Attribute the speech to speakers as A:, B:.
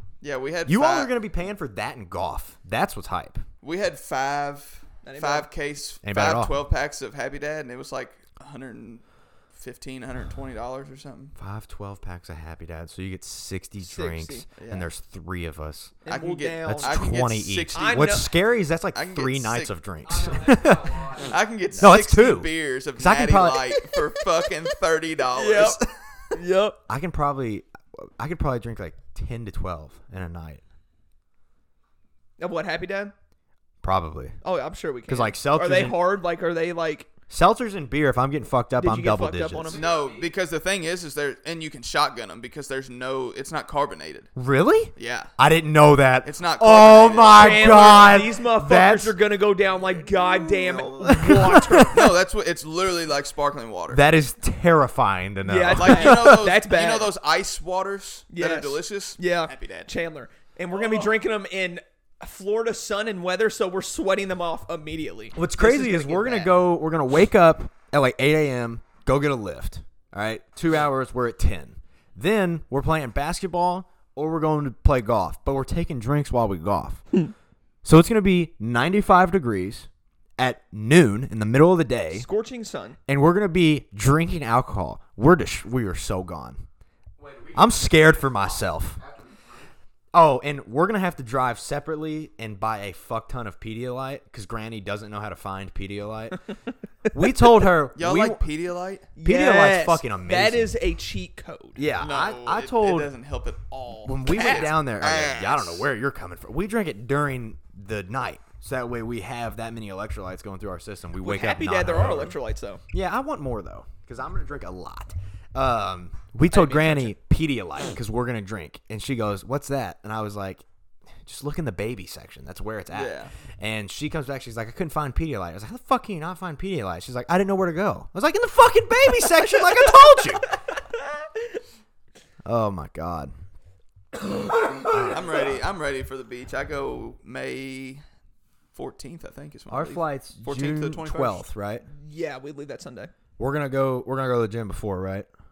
A: Yeah, we had.
B: you
A: five,
B: all are gonna be paying for that and golf. That's what's hype.
A: We had five,
C: Ain't bad.
A: five case,
B: Ain't bad at all.
A: five 12 packs of Happy Dad, and it was like 115 $120 or something.
B: Five twelve packs of Happy Dads, so you get sixty,
C: 60,
B: drinks,
A: yeah.
B: and there's three of us.
C: And
A: I can
C: we'll
A: get-
C: down.
B: That's
A: I can get
B: twenty each.
A: 60
C: I
B: What's
C: know-
B: scary is that's like
A: I can get
B: three nights
A: sick-
B: of drinks.
A: I can get
B: No, it's
A: 60
B: two.
A: beers of
B: 'Cause I can
A: Natty
B: probably-
A: Light for fucking $30.
C: Yep. yep.
B: I can probably, I could probably drink like ten to twelve in a night,
C: Of what Happy Dad?
B: probably.
C: Oh, I'm sure we can.
B: 'Cause, like,
C: Are
B: seltzers
C: they
B: and-
C: hard? Like, are they like?
B: Seltzers and beer. If I'm getting fucked up,
C: Did
B: I'm
C: you get
B: double
C: fucked up
B: digits.
C: on 'em?
A: No, because the thing is, is there, and you can shotgun them because there's no, it's not carbonated.
B: Really?
A: Yeah.
B: I didn't know that.
A: It's not
B: Oh
A: carbonated.
B: my
C: Chandler,
B: god!
C: These motherfuckers
B: that's,
C: are gonna go down like goddamn water.
A: No, that's what it's literally like sparkling water.
B: That is terrifying to know.
C: Yeah, it's
A: like you know those,
C: That's bad.
A: You know those ice waters that are
C: Yes.
A: delicious.
C: yeah.
A: Happy Dad.
C: Chandler, and we're gonna be drinking them in Florida sun and weather, so we're sweating them off immediately.
B: What's
C: This
B: crazy is,
C: get
B: we're gonna
C: bad.
B: go. We're gonna wake up at like 8 a.m. Go get a lift. All right, two hours. We're at 10. Then we're playing basketball or we're going to play golf, but we're taking drinks while we golf.
C: Hmm.
B: so it's gonna be 95 degrees at noon in the middle of the day,
C: scorching sun.
B: and we're gonna be drinking alcohol. We're just we are so gone.
D: Wait, we
B: I'm scared for myself.
D: after we drink,
B: Oh, and we're gonna have to drive separately and buy a fuck ton of Pedialyte because Granny doesn't know how to find Pedialyte. we told her
A: Y'all
B: we,
A: like Pedialyte?
B: Pedialyte's fucking amazing.
C: That is a cheat code.
B: yeah.
A: No,
B: I, I
A: it-
B: told
A: it, doesn't help at all.
B: when we went
A: Cat's
B: down there. I, I don't know
A: ass.
B: where you're coming from. We drank it during the night, so that way we have that many electrolytes going through our system. We
C: With
B: wake
C: Happy
B: up. not
C: Dad, there are
B: hungover.
C: electrolytes though.
B: Yeah, I want more though, because I'm gonna drink a lot. Um, we told Granny Pedialyte because we're gonna drink, and she goes, "What's that?" And I was like, "Just look in the baby section. That's where it's at."
A: Yeah.
B: And she comes back. She's like, "I couldn't find Pedialyte." I was like, "How the fuck can you not find Pedialyte?" She's like, "I didn't know where to go." I was like, "In the fucking baby section, like I told you." Oh my god.
A: I'm ready. I'm ready for the beach. I go May 14th, I think is when I
B: Our
A: leave.
B: flight's
A: 14th
B: June
A: to the 21st.
B: 12th, right?
C: Yeah, we leave that Sunday.
B: We're gonna go. We're gonna go to the gym before, right?